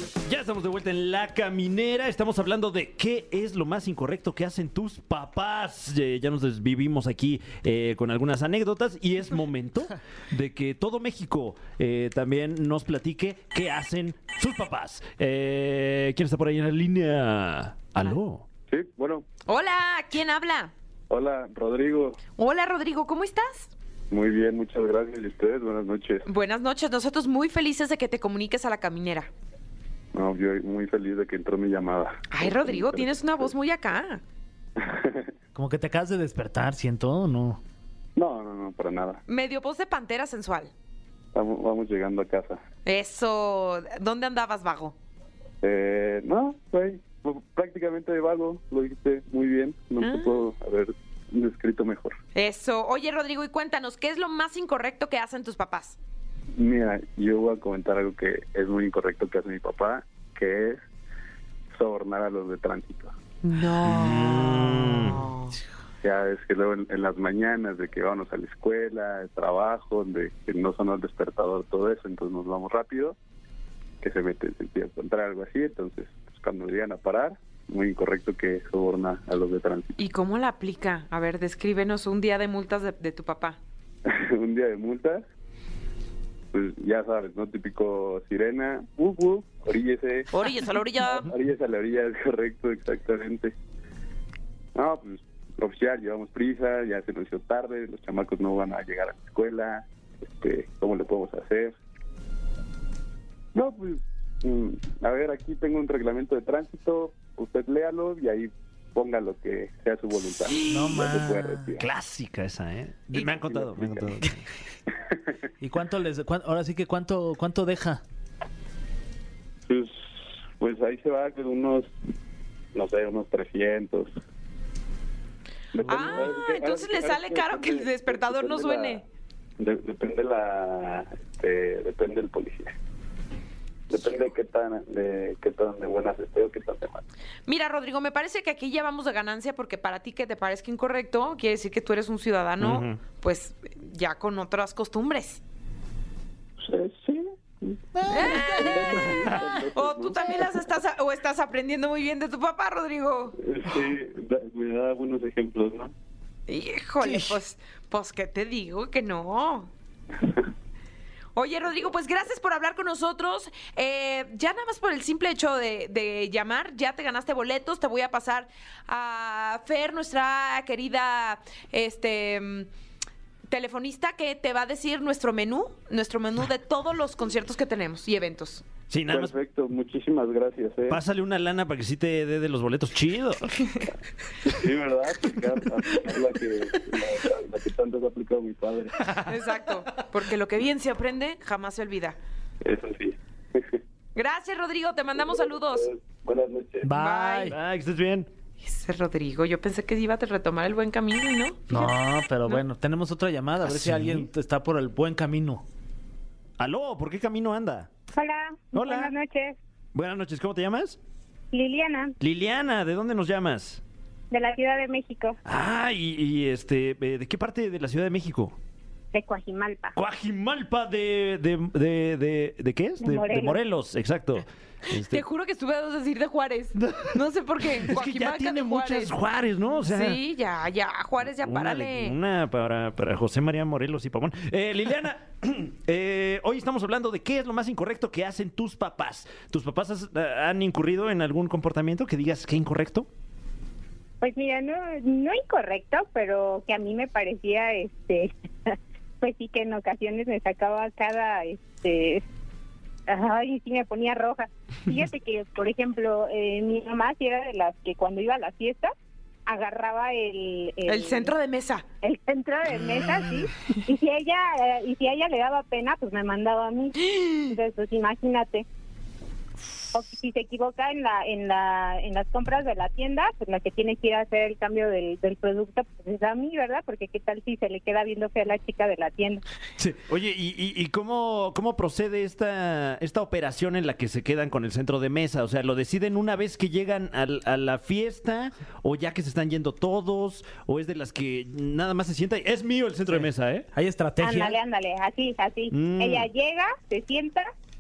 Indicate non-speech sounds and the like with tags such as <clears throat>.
Ya estamos de vuelta en La Caminera. Estamos hablando de qué es lo más incorrecto que hacen tus papás. Eh, ya nos desvivimos aquí eh, con algunas anécdotas y es momento de que todo México eh, también nos platique qué hacen sus papás. Eh, ¿Quién está por ahí en la línea? Aló. Sí, bueno, Hola, ¿quién habla? hola Rodrigo, Hola, Rodrigo, ¿cómo estás? muy bien, muchas gracias y ustedes, buenas noches. Buenas noches. Nosotros muy felices de que te comuniques a La Caminera. No, yo muy feliz de que entró mi llamada. Ay, Rodrigo, tienes una voz muy acá. Como que te acabas de despertar, siento, ¿o ¿no? No, no, no, para nada. Medio voz de pantera sensual. Vamos, vamos llegando a casa. Eso, ¿dónde andabas, vago? Eh, no, güey, pues, prácticamente de vago, lo dijiste muy bien, no te Ah. puedo haber descrito mejor. Eso, oye Rodrigo, y cuéntanos, ¿qué es lo más incorrecto que hacen tus papás? Mira, yo voy a comentar algo que es muy incorrecto que hace mi papá, que es sobornar a los de tránsito. No. Ya es que luego en, en las mañanas de que vamos a la escuela, de trabajo, de que no sonó el despertador, todo eso, entonces nos vamos rápido, que se mete en sentido contrario, algo así, entonces pues, cuando llegan a parar, muy incorrecto que soborna a los de tránsito. <laughs> ¿Y cómo la aplica? A ver, descríbenos un día de multas de, de tu papá. Un día de multa, pues ya sabes, ¿no? Típico sirena, uh, uh, oríllese, Orillas a la orilla. orillas a la orilla, <laughs> es correcto, exactamente. No, pues oficial, llevamos prisa, ya se nos hizo tarde, los chamacos no van a llegar a la escuela, este, ¿cómo le podemos hacer? No, pues, mm, a ver, aquí tengo un reglamento de tránsito, usted léalo y ahí ponga lo que sea su voluntad. No Ya se puede ma. retirar. Clásica esa, ¿eh? Me han contado, me han contado. ¿Y cuánto les... cuán- ahora sí que cuánto, cuánto deja? Pues, pues ahí se va con unos, no sé, unos 300. Depende- Ah, ahora sí que- entonces le ahora sí ahora sale sí caro que el depende- despertador no depende suene. la- de- depende la, este, depende el policía. Depende de qué tan de qué tan de buenas esté o qué tan de malas. Mira, Rodrigo, me parece que aquí ya vamos de ganancia porque para ti que te parezca incorrecto, quiere decir que tú eres un ciudadano, Ujú. pues ya con otras costumbres. Pues, sí. O tú también las estás, a- o estás aprendiendo muy bien de tu papá, Rodrigo. Sí, da- me da algunos ejemplos, ¿no? Híjole, pues, pues qué te digo que no. Oye, Rodrigo, pues gracias por hablar con nosotros. Eh, ya nada más por el simple hecho de, de llamar, ya te ganaste boletos. Te voy a pasar a Fer, nuestra querida este mm, telefonista, que te va a decir nuestro menú, nuestro menú de todos los conciertos que tenemos y eventos. Sí, nada más. Perfecto, muchísimas gracias. ¿eh? Pásale una lana para que sí te dé de los boletos. Chido. Sí, ¿verdad? Aplicar- aplicar La que, la- la que tanto se ha aplicado <laughs> mi padre. Exacto, porque lo que bien se aprende jamás se olvida. Eso sí. Gracias, Rodrigo, te mandamos saludos. Buenas noches. Bye. Ah, que estés bien. Ese Rodrigo, yo pensé que iba a retomar el buen camino, ¿no? No, ¿Ah, Fíjate. pero bueno, tenemos otra llamada, a ver si alguien está por el buen camino. Aló, ¿por qué camino anda? Hola, Hola. buenas noches. Buenas noches, ¿cómo te llamas? Liliana, Liliana, ¿de dónde nos llamas? de la Ciudad de México, Ah, y, y, este, eh, ¿de qué parte de la Ciudad de México? de Coajimalpa. Coajimalpa de, de, de, de, de qué es? De Morelos. exacto. Este, Te juro que estuve a dos de decir de Juárez. No sé por qué. es que ya Coajimalpa tiene de Juárez. muchas Juárez, ¿no? O sea, Sí, ya, ya. Juárez, ya Una, párale. de- una para, para José María Morelos y Pavón. Eh, Liliana, <clears throat> eh, hoy estamos hablando de qué es lo más incorrecto que hacen tus papás. ¿Tus papás has- ah, han incurrido en algún comportamiento que digas que incorrecto? Pues mira, no, no incorrecto, pero que a mí me parecía, este, <laughs> pues sí que en ocasiones me sacaba cada, este, ay, sí me ponía roja. Fíjate que, por ejemplo, eh, mi mamá sí era de las que cuando iba a la fiesta agarraba el, El centro Ah. de mesa. <gasps> el centro de mesa, sí. Y si ella eh, y si a ella le daba pena, pues me mandaba a mí. Entonces, pues, imagínate. O si se equivoca en la en la en las compras de la tienda, pues la que tiene que ir a hacer el cambio del, del producto pues es a mí, ¿verdad? Porque qué tal si se le queda viendo fea a la chica de la tienda. Oye, ¿y, y- y cómo, cómo procede esta, esta operación en la que se quedan con el centro de mesa? O sea, ¿lo deciden una vez que llegan al- a la fiesta o ya que se están yendo todos o es de las que nada más se sienta y es mío el centro de mesa, ¿eh? Hay estrategia. Ándale, ándale, así, así. Mm. Ella llega, se sienta,